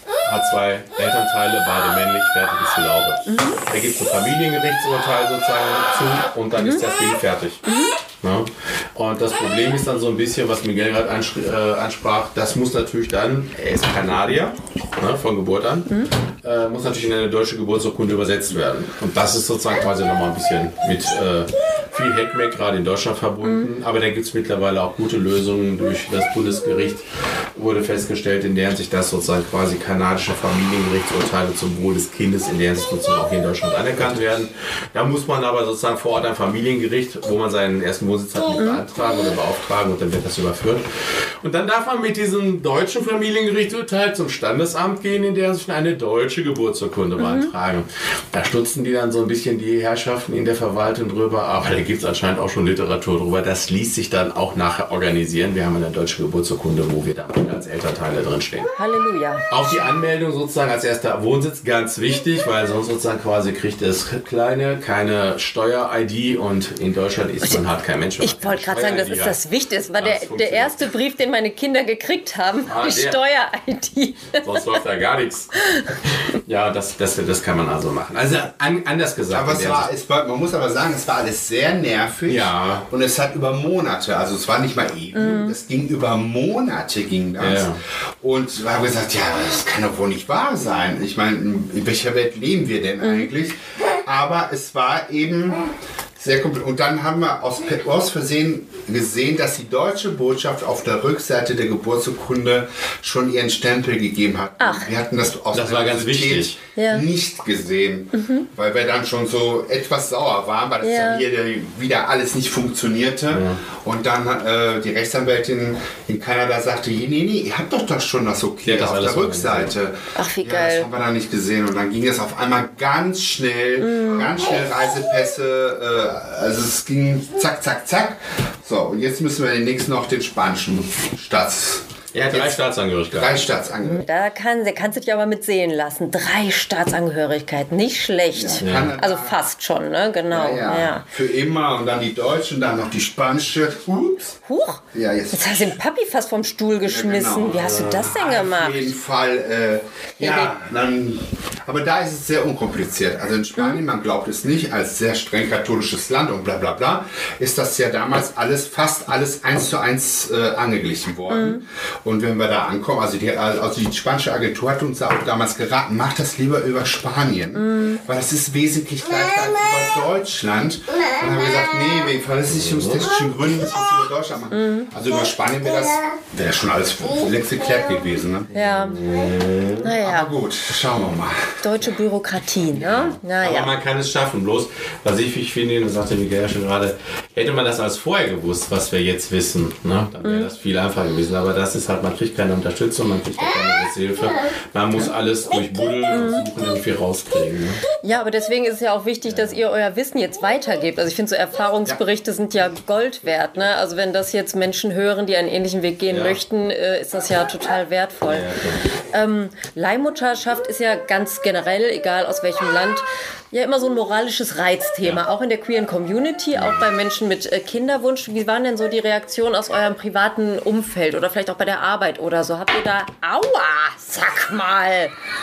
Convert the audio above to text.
hat zwei Elternteile, beide männlich, fertig ist die Laube. Da gibt es ein Familiengerichtsurteil sozusagen zu und dann ist das Ding fertig. Ja. Und das Problem ist dann so ein bisschen, was Miguel gerade äh, ansprach, das muss natürlich dann, er ist Kanadier ne, von Geburt an, äh, muss natürlich in eine deutsche Geburtsurkunde übersetzt werden. Und das ist sozusagen quasi nochmal ein bisschen mit äh, viel Heckmeck gerade in Deutschland verbunden. Aber da gibt es mittlerweile auch gute Lösungen durch das Bundesgericht. Wurde festgestellt, in der Hinsicht, dass sozusagen quasi kanadische Familiengerichtsurteile zum Wohl des Kindes in der Hinsicht sozusagen auch hier in Deutschland anerkannt werden. Da muss man aber sozusagen vor Ort ein Familiengericht, wo man seinen ersten Wohnsitz hat, mit beantragen oder beauftragen und dann wird das überführt. Und dann darf man mit diesem deutschen Familiengerichtsurteil zum Standesamt gehen, in der Hinsicht eine deutsche Geburtsurkunde beantragen. Da stutzen die dann so ein bisschen die Herrschaften in der Verwaltung drüber, aber da gibt es anscheinend auch schon Literatur drüber. Das ließ sich dann auch nachher organisieren. Wir haben eine deutsche Geburtsurkunde, wo wir dann als Elternteile drinstehen. Halleluja. Auch die Anmeldung sozusagen als erster Wohnsitz ganz wichtig, weil sonst sozusagen quasi kriegt das Kleine keine Steuer-ID und in Deutschland ist man halt kein Mensch. Ich wollte gerade sagen, das ist das Wichtigste. Das war der, der erste Brief, den meine Kinder gekriegt haben. Ah, die. Steuer-ID. Sonst läuft da gar nichts. Ja, das, das, das kann man also machen. Also an, anders gesagt. Aber es war, es war, man muss aber sagen, es war alles sehr nervig. Ja. Und es hat über Monate, also es war nicht mal eben, es ging über Monate ging das. Ja. Und wir haben gesagt, ja, das kann doch wohl nicht wahr sein. Ich meine, in welcher Welt leben wir denn eigentlich? Aber es war eben sehr kompliziert. Und dann haben wir aus, aus Versehen gesehen, dass die deutsche Botschaft auf der Rückseite der Geburtsurkunde schon ihren Stempel gegeben hat. Ach. Wir hatten das aus Das war ganz wichtig. Ja. nicht gesehen, weil wir dann schon so etwas sauer waren, weil das Ja. ja hier wieder alles nicht funktionierte. Und dann äh, die Rechtsanwältin in Kanada sagte, nee, nee, ihr habt doch doch schon das okay das auf der Rückseite. Ach, wie ja, geil. Das haben wir dann nicht gesehen. Und dann ging es auf einmal ganz schnell, ganz schnell Reisepässe. Äh, also es ging zack, zack, zack. So, und jetzt müssen wir den nächsten noch den spanischen Staats... Er hat drei Jetzt Staatsangehörigkeiten. drei Staatsangehörigkeiten. Da kann, da kannst du dich aber mit sehen lassen. Drei Staatsangehörigkeiten, nicht schlecht. Ja. Kanada. Also fast schon, ne? Genau. Ja, Ja. Für immer und dann die deutsche und dann noch die spanische. Ups. Huch, Ja, jetzt. jetzt hast du den Papi fast vom Stuhl geschmissen. genau. Wie hast du das denn Auf gemacht? jeden Fall, äh, ja, dann, aber da ist es sehr unkompliziert. Also in Spanien, man glaubt es nicht, als sehr streng katholisches Land und bla bla bla, ist das ja damals alles, fast alles eins zu eins äh, angeglichen worden. Und wenn wir da ankommen, also die, also die spanische Agentur hat uns auch damals geraten, macht das lieber über Spanien, weil das ist wesentlich leichter als über Deutschland. Und dann haben wir gesagt, nee, wegen versicherungstechnischen Gründen müssen wir es über Deutschland machen. Also über Spanien wäre das, wäre das schon alles längst geklärt gewesen. Ne? Ja. Naja. Aber gut, schauen wir mal. deutsche Bürokratie, ne? Aber Naja. man kann es schaffen. Bloß, was ich wichtig finde, das sagte Miguel ja schon gerade, hätte man das als vorher gewusst, was wir jetzt wissen, ne? dann wäre das viel einfacher gewesen. Aber das ist halt, man kriegt keine Unterstützung, man kriegt keine Hilfe. Man muss alles durch Buddeln versuchen, irgendwie rauskriegen. Ne? Ja, aber deswegen ist es ja auch wichtig, dass ihr euer Wissen jetzt weitergebt. Also ich finde, so Erfahrungsberichte sind ja Gold wert. Ne? Also wenn das jetzt Menschen hören, die einen ähnlichen Weg gehen Ja. möchten, äh, ist das ja total wertvoll. Ähm, Leihmutterschaft ist ja ganz generell, egal aus welchem Land, ja immer so ein moralisches Reizthema. Auch in der queeren Community, auch bei Menschen mit äh, Kinderwunsch. Wie waren denn so die Reaktionen aus eurem privaten Umfeld oder vielleicht auch bei der Arbeit oder so? Habt ihr da, aua, sag mal.